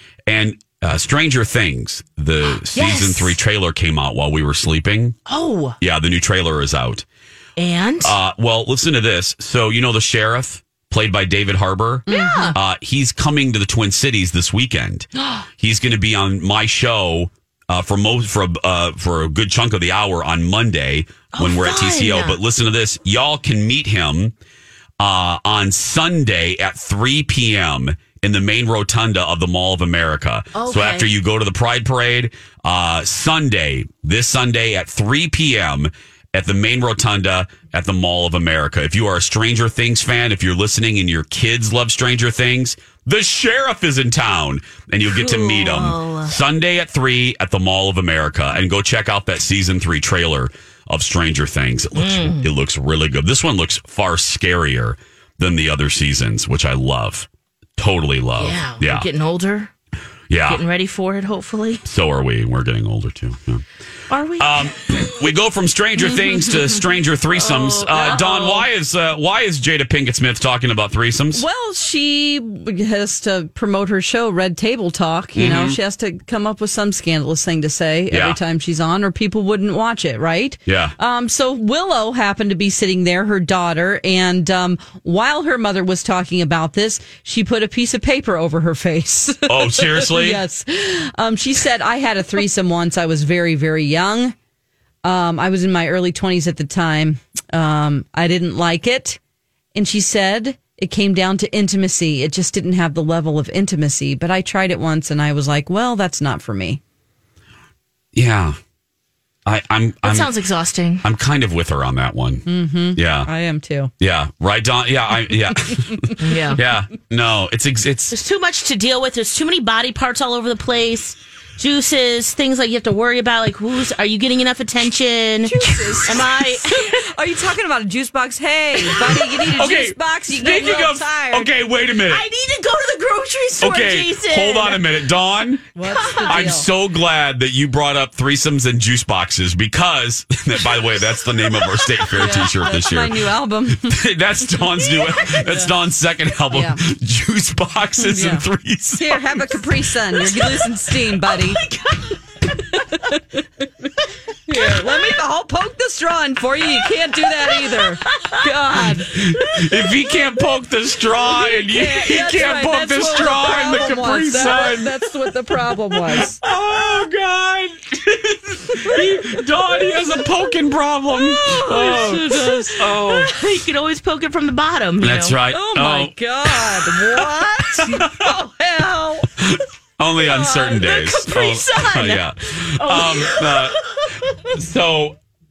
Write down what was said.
and uh, Stranger Things, the season three trailer came out while we were sleeping. Oh, Yeah, the new trailer is out. and Uh, well, listen to this. So you know the sheriff, played by David Harbour. Yeah. Uh, he's coming to the Twin Cities this weekend. he's going to be on my show uh, for most for a, uh, for a good chunk of the hour on Monday when we're Oh, fun. at TCO. But listen to this, y'all can meet him uh, on Sunday at 3 p.m. in the main rotunda of the Mall of America. Okay. So after you go to the Pride Parade, uh, Sunday, this Sunday at 3 p.m. at the main rotunda at the Mall of America. If you are a Stranger Things fan, if you're listening and your kids love Stranger Things, the sheriff is in town and you'll get to meet him Sunday at 3 at the Mall of America and go check out that season 3 trailer of Stranger Things. It looks Hmm. Mm. it looks really good. This one looks far scarier than the other seasons, which I love. Totally love. yeah, we're Yeah. Ah. getting older, Yeah. getting ready for it. Hopefully, so are we. We're getting older too. Yeah. are we? Um, we go from Stranger Things to Stranger Oh, Threesomes. uh, Don, why is uh, why is Jada Pinkett Smith talking about threesomes? Well, she has to promote her show, Red Table Talk. You know, Mhm. she has to come up with some scandalous thing to say Yeah. every time she's on, or people wouldn't watch it, right? Yeah. Um, so Willow happened to be sitting there, her daughter, and um, while her mother was talking about this, she put a piece of paper over her face. Oh, seriously? yes. Um, she said, I had a threesome once. I was very, very young. Um, I was in my early 20s at the time. Um, I didn't like it. And she said, it came down to intimacy. It just didn't have the level of intimacy. But I tried it once and I was like, well, that's not for me. Yeah, I, I'm. That I'm, sounds exhausting. I'm kind of with her on that one. Mm-hmm. Yeah. I am too. Yeah, right, Don. Yeah, I, yeah, yeah, yeah. No, it's ex- it's There's too much to deal with. There's too many body parts all over the place. Juices, things like you have to worry about. Like, who's are you getting enough attention? Juices. Am I? are you talking about a juice box? Hey, buddy, you need a Okay, juice box. You get a little tired. okay, wait a minute. I need to go to the grocery store, okay, Jason. hold on a minute, Don. What's the I'm deal? so glad that you brought up threesomes and juice boxes because, by the way, that's the name of our state fair T-shirt this That's year. my new album. that's Don's new. That's Don's second album, Yeah. Juice Boxes Yeah. and Three. Here, have a Capri Sun. You're losing steam, Oh, buddy. Here, let me. I'll poke the straw in for you. You can't do that either. God. If he can't poke the straw and you, he that's can't right, poke that's the what straw in the problem Capri was. That- Sun. that's what the problem was. Oh God, He- Don, he has a poking problem. Oh, Oh. it sure does. Oh. you can always poke it from the bottom. you That's know? right. Oh, my Oh. God! What? oh hell! Only on certain days. Oh, Capri Sun. yeah. Um, uh, so